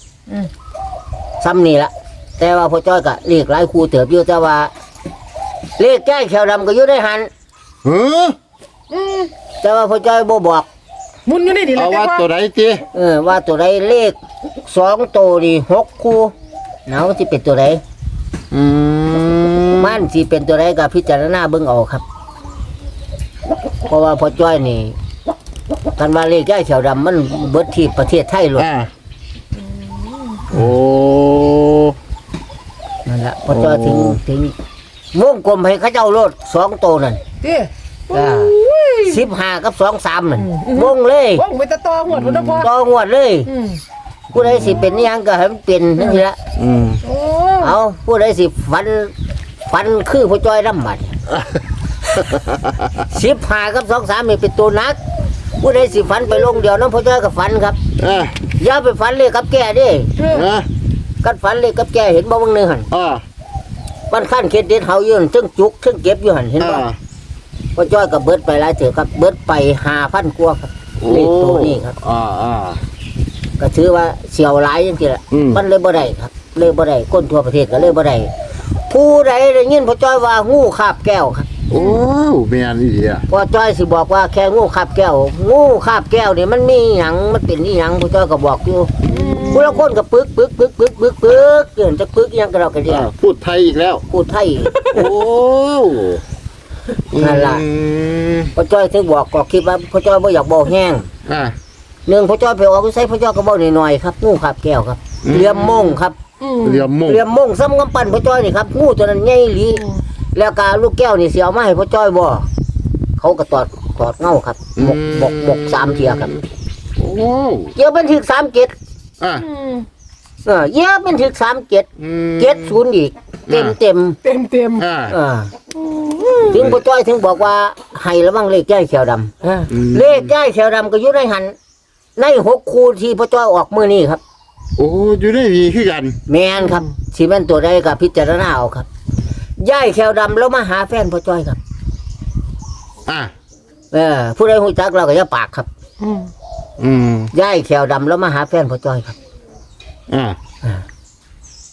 อืม3ซ้ำนี่ล่ะแต่ว่าพ่อจ้อยก็เลขหลายคู่เติบอยู่แต่ว่าเลขแก้แขวดำก็อยู่ในหันเฮ้ออืมแต่ว่าพ่อจ้อยบ่บอกหมุนอยู่นี่ดีแหเอาละว่าพ่อตัวไหนจีเออว่าตัวใดเลขสองตัวนี่หกคู่ เนาสิเป็นตัวใดอืมมันสิเป็นตัวใดก็พิจารณาเบิ่งเอาครับ เพราะว่าพอจ้อยนี่กันว่าเลขย่ายเขียวดำมันเบิดที่ประเทศไทยเลยอ่าโอ้ นั่นแหละพอจ้อยถึงโอ้ ถึงวงกลมให้เขาเจ้าโลดสองตัวนั่นเด้อ่าสิบห้ากับสองสามนั่นวงเลยว่องไปตะตอหมดพุ่นนะพ่อต่องวดเลย อืมผู้ใดสิเป็นอิหยังก็ให้มันเป็นนั่นสิละ อืมโอ้เอาผู้ใดสิฟันฟันคือพอจ้อยน้ำบัดสิบห้ากับสองสามนี่เป็นตัวนัก ผู้ใดสิฝันไปลงเดียวน้องพ่อจ้อยกับฝันครับอ่าอย่าไปฝันเลยกับแก่เดิเอออ่ากันฝันเลยกับแก่เห็นบ่บางเนื้อหันอ่าวันขั้นเข็ดเด็ดเฮาอยู่หั่นซึ่งจุกซึ่งเก็บอยู่หันเห็นบ่อ่าพ่อจ้อยกับเบิดไปหลายเถือะครับ เบิดไปห้าพันกว่าครับเลขตัวนี้ครับ อ่าอ่า ก็ถือว่าเสียวหลายจังซี่ละอืม มันเลยบ่ได้ครับ เลยบ่ได้คนทั่วประเทศก็เลยบ่ได้ผู้ใดได้ยินพ่อจ้อยว่างูคาบแก้วครับโอ้แม่นอีเดียพ่อจ้อยสิบอกว่าแค่งูคาบแก้ว งูคาบแก้วนี่มันมีหยังมันเป็นอีหยังพ่อจ้อยก็บอกอยู่ผู้ละคนก็ปึกปึกปึกปึกปึกปึกเกินจะปึกอิหยังก็เราก็เดียวอ่าพูดไทยอีกแล้วพูดไทย โอ้นั่นล่ะ อืมพ่อจ้อยถึงบอกก็คิดว่าพ่อจ้อยบ่อยากบอกแห้งอ่าหนึ่งพ่อจ้อยไปออกวิสัยพ่อจ้อยก็บอกหน่อยๆครับงูขับแก้วครับอืม เหลี่ยมมงครับอืมเรียมมงเหลี่ยมมงซ้ำกำปั้นพ่อจ้อยนี่ครับงูตัวนั้นใหญ่อีหลีแล้วก็ลูกแก้วนี่เสียวมาให้พ่อจ้อยบ่เขาก็ตอดตอดเงาครับหมกหมกหมกสามเทียครับโอ้เกี่ยวเป็นถึกสามเจ็ดอ่าอืมเออเกี่ยวเป็นถึกสามเจ็ดอืมเจ็ดศูนย์อีกเต็มเต็มเต็มเต็มอ่าๆเออถึงพ่อจ้อยถึงบอกว่าให้ระวังเลขแก้เขียวดำอ่าอืมเลขแก้เขียวดำก็อยู่ในหันในหกคูที่พ่อจ้อยออกมือนี่ครับ โอ้อยู่ได้มีคือกันแมนครับสีแม่นตัวใดกับพิจารณาเอาครับย่ายแขวดำแล้วมาหาแฟนพ่อจ้อยครับ อ่าเออผู้ใดหูจักเราก็อย่าปากครับอืมอืมย่ายแขวดำแล้วมาหาแฟนพ่อจ้อยครับอ่า